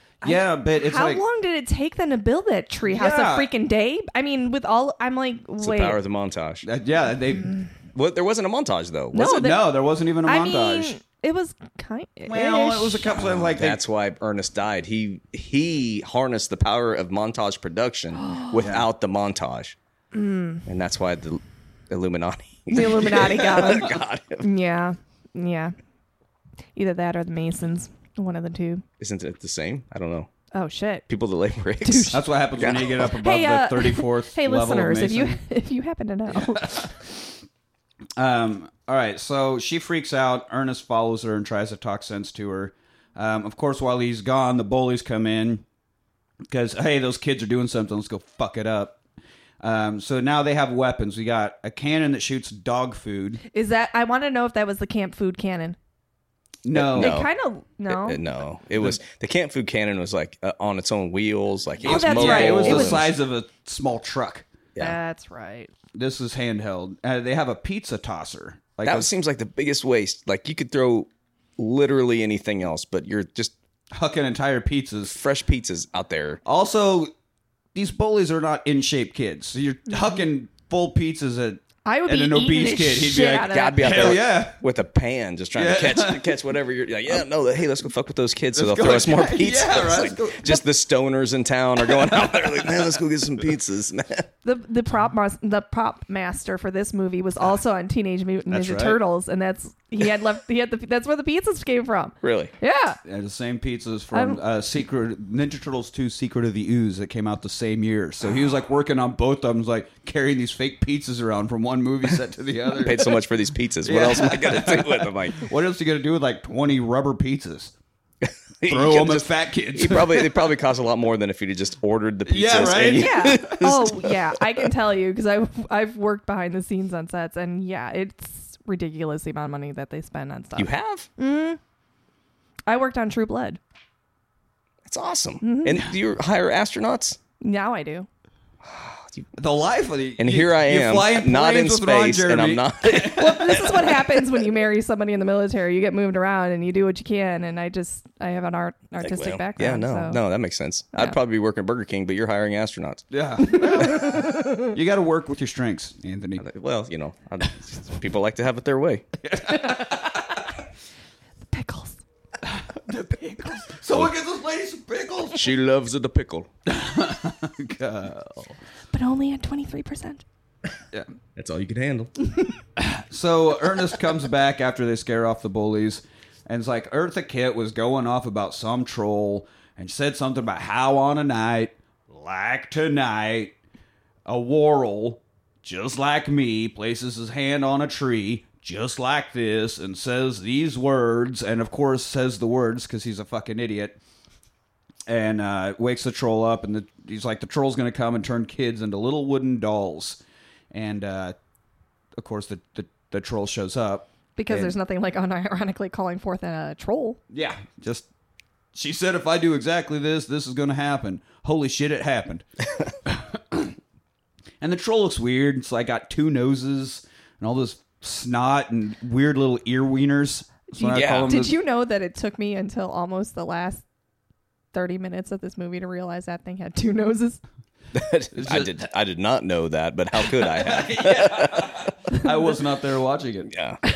yeah, but it's how like long did it take them to build that treehouse? Yeah. A freaking day? I mean, with all I'm like, It's wait, the power of the montage. Uh, yeah, they What? There wasn't a montage though. No, Was it? they- no, there wasn't even a I montage. mean, it was kind. well, it was a couple of like they- That's why Ernest died. He he harnessed the power of montage production without the montage, and that's why the Illuminati the Illuminati got him. got him. Yeah, yeah. Either that or the Masons. One of the two. Isn't it the same? I don't know. Oh shit. People that lay bricks. that's what happens when you get up above Hey, uh, the thirty fourth. Hey, level of listeners, if you Mason. if you happen to know, Um, all right, so she freaks out. Ernest follows her and tries to talk sense to her. Um, of course, while he's gone, the bullies come in because hey, those kids are doing something. Let's go fuck it up. Um, so now they have weapons. We got a cannon that shoots dog food. is that I want to know if that was the camp food cannon? No, No. It kind of no. Uh, no, it was the camp food cannon was like uh, on its own wheels, like it Oh, was that's mobile. right. it was It the was- size of a small truck. yeah. That's right. This is handheld. Uh, they have a pizza tosser. Like That a seems like the biggest waste. Like you could throw literally anything else, but you're just hucking entire pizzas. fresh pizzas out there. Also, these bullies are not in shape kids. So you're Mm-hmm. hucking full pizzas at I would And be an eating obese the kid, he'd be shit like, out of God, that be out Hell there yeah. with a pan, just trying to Yeah. catch catch whatever you're like. Yeah, no, hey, let's go fuck with those kids, so Let's they'll go- throw us more yeah, pizzas. right, let's Like, go- just the stoners in town are going out there like, man, let's go get some pizzas, man. the the prop mas- the prop master for this movie was also on Teenage Mutant Ah. That's Ninja right. Turtles, and that's he had left he had the that's where the pizzas came from. Really? Yeah, uh, the same pizzas from I'm- uh, Secret Ninja Turtles 2 Secret of the Ooze that came out the same year. So he was like working on both of them, like carrying these fake pizzas around from one movie set to the other. Paid so much for these pizzas. What Yeah. else am I gonna do with them? Like, what else you going to do with like 20 rubber pizzas? you Throw could've them at just- fat kids. He probably they probably cost a lot more than if you'd have just ordered the pizzas. Yeah, right? and you- yeah. oh yeah, I can tell you because I've I've worked behind the scenes on sets, and yeah, it's ridiculous the amount of money that they spend on stuff. You have. Mm-hmm. I worked on True Blood. That's awesome. Mm-hmm. And do you hire astronauts? Now I do. the life of the. And you- here I you fly am, not in planes with Ron space, and Jeremy. I'm not. this is what happens when you marry somebody in the military. You get moved around and you do what you can. And I just I have an art artistic Well, background. Yeah, no, so. no, that makes sense. I'd Yeah. probably be working at Burger King, but you're hiring astronauts. Yeah. you got to work with your strengths, Anthony. Well, you know, I, people like to have it their way. pickles. Someone get this lady some pickles. She loves the pickle. but only at 23%. Yeah. That's all you can handle. So Ernest comes back after they scare off the bullies and it's like Eartha Kitt was going off about some troll and said something about how on a night like tonight a warl just like me places his hand on a tree just like this and says these words and of course says the words cuz he's a fucking idiot and uh, wakes the troll up, and the, he's like, "The troll's going to come and turn kids into little wooden dolls." And uh, of course, the, the the troll shows up. because there's nothing like unironically calling forth a troll. Yeah, just she said, "If I do exactly this, this is going to happen." Holy shit, it happened. and the troll looks weird. It's like got two noses and all this snot and weird little ear wieners. That's what I Yeah. call them, Did the- you know that it took me until almost the last 30 minutes of this movie to realize that thing had two noses? I did I did not know that, but how could I have? I was not there watching it. Yeah.